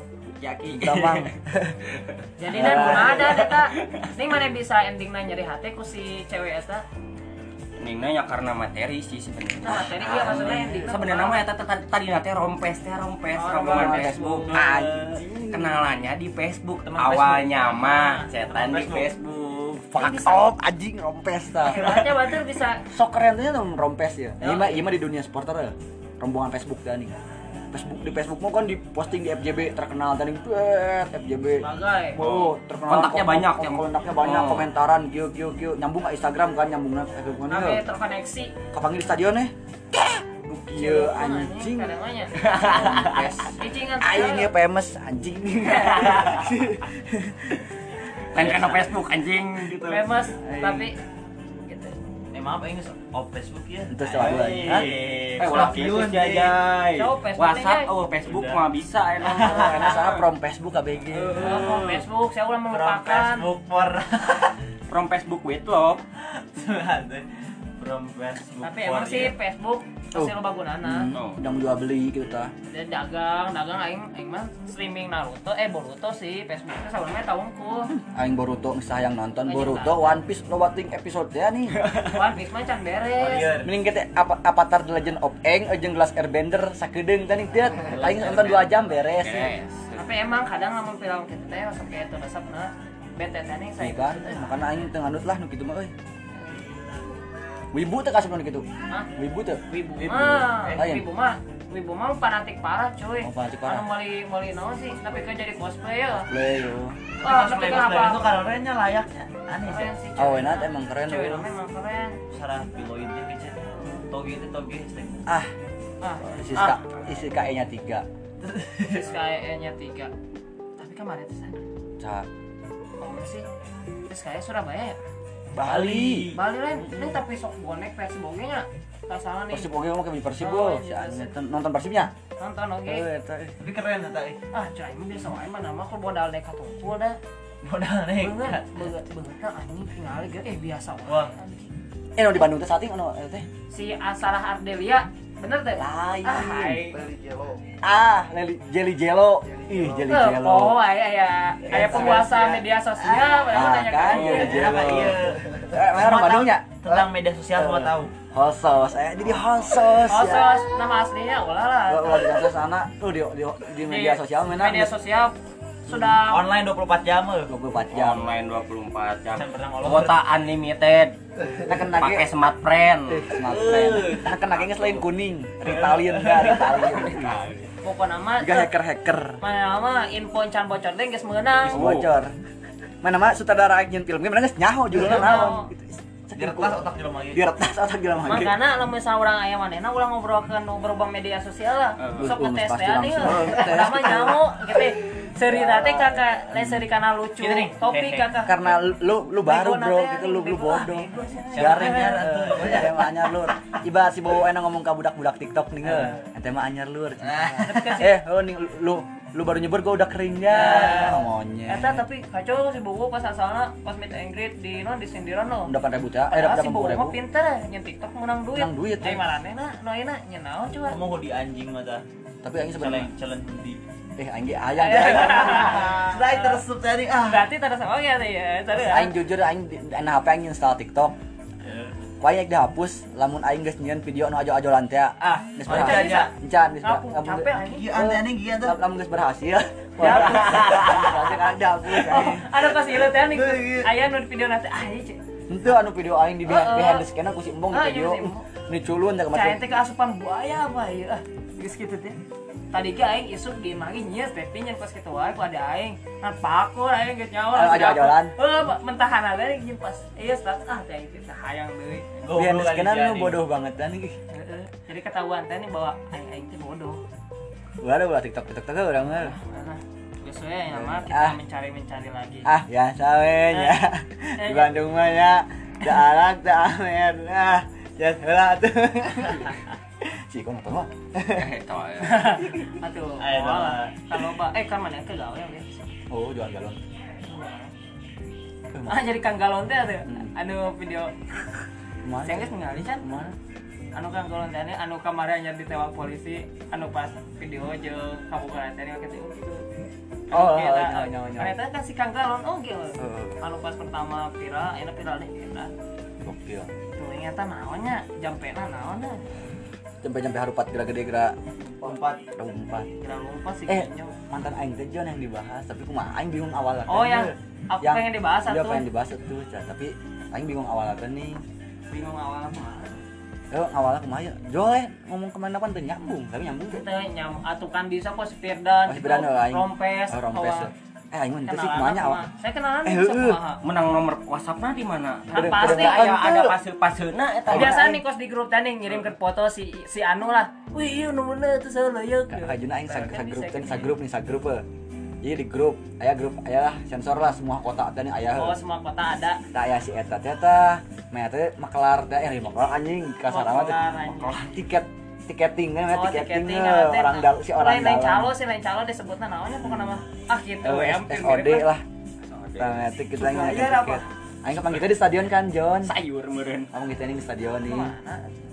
yaki gampang Jadi Ah. dan kumaha ada eta. Ning mana bisa endingna nyeri hati ku si cewek eta. Ningna ya karena materi sih sebenarnya. Nah, materi iya, maksudnya yang di- sebenarnya mah eta tadi tadi nate rompes teh rompes Oh, rombongan rombongan Facebook. Facebook. Anjing. Kenalannya di Facebook. Teman Awalnya Facebook. mah Teman cetan di Facebook. Facebook. fuck off anjing rompes ta Akhirnya batur bisa sok keren tuh dong rompes ya ini Oh, iya. mah ieu mah di dunia supporter ya rombongan Facebook dan nih Facebook di Facebook mau kan diposting di FJB terkenal dan itu FJB sebagai Oh, terkenal Kontaknya kom- banyak, kom- yang- kontaknya banyak, Oh. komentaran, kyo kyo kyo, nyambung ke Instagram kan, nyambung ke Instagram kan, Nabe terkoneksi. kapanggil di stadion nih, iya anjing, Kadangnya. Icingan. aing ya famous anjing, Lain karena Facebook anjing gitu. Famous Aing. tapi gitu. Eh maaf, ini off Facebook ya. Itu salah gua, Eh, hah? Eh, ulah views Facebook, jajay. Coba Facebook WhatsApp oh Facebook Udah. mah bisa emang. karena saya from Facebook KBG, Ah. Oh, Facebook saya udah From melupakan. Facebook for From Facebook with love. From Facebook Tapi emang for- sih Facebook pasti lo bagunana. Hmm, Oh. udah menjual beli gitu ta, Dan dagang, dagang aing aing mah streaming Naruto eh Boruto sih Facebook teh sabaraha tahunku. aing Boruto nggak sayang nonton Banyak Boruto One Piece lobating episode ya nih, One Piece mah can Oh, iya. beres. Warrior. mending kita apa Avatar The Legend of Aang, jeung Glass Airbender, sakedeung tadi tiat, Iya. aing nonton dua jam beres, Yes. Tapi emang kadang lamun film kita teh resep kayak itu resep na bete teh nih saya Nih kan, makanya aing teu nganut lah nu kitu mah euy. Wibu teh kasih nu kitu. Hah? Wibu teh. Wibu Wibu. mah, Eh, lain. wibu mah, wibu mah fanatik parah cuy. Oh, fanatik parah. Anu mali mali naon sih? Tapi kan jadi cosplay ya. Boleh yo. Wah, tapi Tapi cosplay- kan cosplay itu apa? karirnya layaknya. Aneh sih. Keren sih. Oh, cewek enak mah. emang keren. Cewek lu. mah emang keren. Sarah piloidnya kecil. Toge itu toge stick. Ah, Ah, isi ah, ka, isi KE-nya 3. sis kayaknya tiga. Tapi kemarin tuh saya, Cak. kamu sih, sis kayak Surabaya ya. Bali. Balik lain, ini tapi sok bonek versi bogenya. Tak salah nih. Persib oge mau ke Persib Oh, lo. iya, Si Ani nonton Persibnya. nonton oke Eh, eta, eh. tapi keren eta ih. ah cai mah biasa wae mah nama aku modal nekat tungkul dah modal bener nekat bener bener nah, anjing tinggal ge eh biasa Wah. wae anjing. eh no di Bandung teh sating anu eh, teh si Asalah Ardelia bener teh lain Ah, hai. ah Leli- jelly jello ih jelly Eh, Oh, jello aya aya aya penguasa media sosial, Iya, Ah, ah, nanya kan, kan. iya, Iya. iya. Kenapa iya? eh mana orang Bandung ya tentang media sosial semua tahu hot sauce eh jadi hot sauce Oh, ya. sos, nama aslinya ulah lah. Kalau di atas sana tuh di, di, di Oh, iya, media sosial mana Media sosial sudah online 24 jam eh. 24 jam. online 24 jam Jangan pernah ngolong. iya. kuota unlimited Nah kena Eh, pakai smart friend smartphone. Nah kena kayaknya selain kuning, Ritalin enggak Ritalin. pokoknya nama Juga hacker-hacker. mana nama info encan bocor deh geus meunang. Oh, Bocor. Mana mah sutradara action film gimana geus nyaho judulnya naon gitu. Biar kelas otak gitu. di rumah Di retas otak gila mah. Makanya lamun misalnya orang ayam manehna ulah ngobrolkeun nu berhubung media sosial lah. Eh, Sok eh, ngetes pasti teh nih. langsung. Eh, Udah mah nyaho gitu. Cerita teh kakak lain seri kana lucu. Gitu nih. Topik kakak Karena lu lu Ya. baru Bego bro nanti, gitu lu lu bego lah, bodoh. bego sih. Garing Siapa ya. yang anyar, atuh? Emang anyar lur. Iba si bawa enak ngomong ke budak-budak TikTok nih nge. Iya. Ente mah anyar lur. Ah. Eh, oh nih lu lu baru nyebur gua udah kering ya. Ah. Monyet. Eta tapi kacau si Bowo pas asalnya pas meet and greet di non di sindiran no. Delapan ribu ya, eh Padahal dapat Ah, si Bowo mah pinter ya, nyen TikTok menang duit. Menang duit, eh. Ai ya. marane na, no ayeuna nyen naon coba. mau di anjing mah dah Tapi aing sebenarnya challenge challenge di eh aing ge ayah. ge ayah. sudah tersup tadi ah Eh, Berarti oh tara sama ya teh ya. Tara. Aing jujur aing di di HP aing install TikTok. ya. Ku aing dihapus lamun aing geus nyieun video nu ajo-ajolan teh. Ah, Geus aja, aja. berhasil. Encan geus Ngapung capek berhasil. anjing. Iya, aneh aneh gitu. Lamun geus berhasil. Berhasil kan dihapus Oh, aing. ada pas ieu teh nih. Tuh, iya. Aya nu di video nanti ah ieu. ce- Henteu anu video aing di Oh, behind, oh. behind the scanner ku si Embong di Ah, iya, video. si Embong. Ini culun teh Cai kemarin. teh keasupan buaya apa ieu ah. Geus kitu teh. Tadi ge aing isuk di magi nyies tapi nyen pas kitu wae ku ada aing. Nah pakur aing geus nyawa. Ah, langsung ajo-ajolan. dapet. Heuh, mentahan ada jeung pas ieu status ah teh ieu teh hayang deui. Behind the scanner nu bodoh banget dan ih. Heeh. Jadi ketahuan teh nih bahwa aing aing teh bodoh. Ulah ulah TikTok TikTok teh urang mah. Nah, biasanya yang nama Ah. kita mencari-mencari lagi. ah biasa wen ya di Bandung mah ya da alat da amer ah ya heula tuh sih kok nonton mah eh tau ya. Aduh, Ayo, malah. Kalau Pak, eh kan mana ke gawe ya. oh jualan galon Ah, jadi Kang Galon teh tuh. Hmm. Anu video mana saya geus ningali kan. mana Anu Kang Galon teh anu kamarnya nya ditewak polisi, anu pas video jeung kabupaten teh oke tuh. gitu. Oh, Oke, oh, nah, nyawa, nyawa, nyawa. Ternyata kan si Kang Galon oh gitu. Oh. Anu pas pertama viral, enak viral deh. enak. gokil Tuh ternyata naonnya, jampena naonnya. sampai sampai harupat gerak gede gerak empat empat Kira lupa sih eh kayaknya. mantan aing teh John yang dibahas tapi kumaha aing bingung awalnya Oh, yang aku pengen dibahas iya, satu. pengen dibahas satu Cah. tapi aing bingung awalnya teh nih Bingung awalnya kumaha. Eh, awalnya kumaha ya? Joe ngomong kemana pun teh nyambung, tapi nyambung teh. kita nyam atukan bisa kok spear dan Masih berani lah aing. rompes Oh, rompes. kawan. ya. Eh, aing mah teh sih Kenalan kumanya aku awal. mah. saya kenalan Eh, bisa eh. kumaha. menang nomor WhatsAppnya di mana Nah, Beda- pasti beda- aya Aya ada eh, ada pas pasir pasirna eta biasa nih kos di grup tadi ngirim ke foto si si Anu lah wih iya nomornya itu saya layak Ka- kajuna aing sa, sa grup kan sa grup nih sa grup eh. Jadi di grup aya grup aya lah sensor lah semua kota teh nih aya. oh semua kota ada Tah aya si eta teh tah, maya teh makelar teh eh makelar anjing kasarama teh. Makelar, anjing. Makelar tiket tiketing kan Oh, tiketing tiketing, eh, karate. orang dal si orang lain lain calo dalam. si lain calo disebutnya namanya pokoknya nama ah gitu Eh, ya S- SOD lah. Tah eta kita Supplier ngajak Iya, apa? tiket. Aing kapan kita di stadion kan, John? sayur meureun Kamu kita ini di stadion nih. Kemana?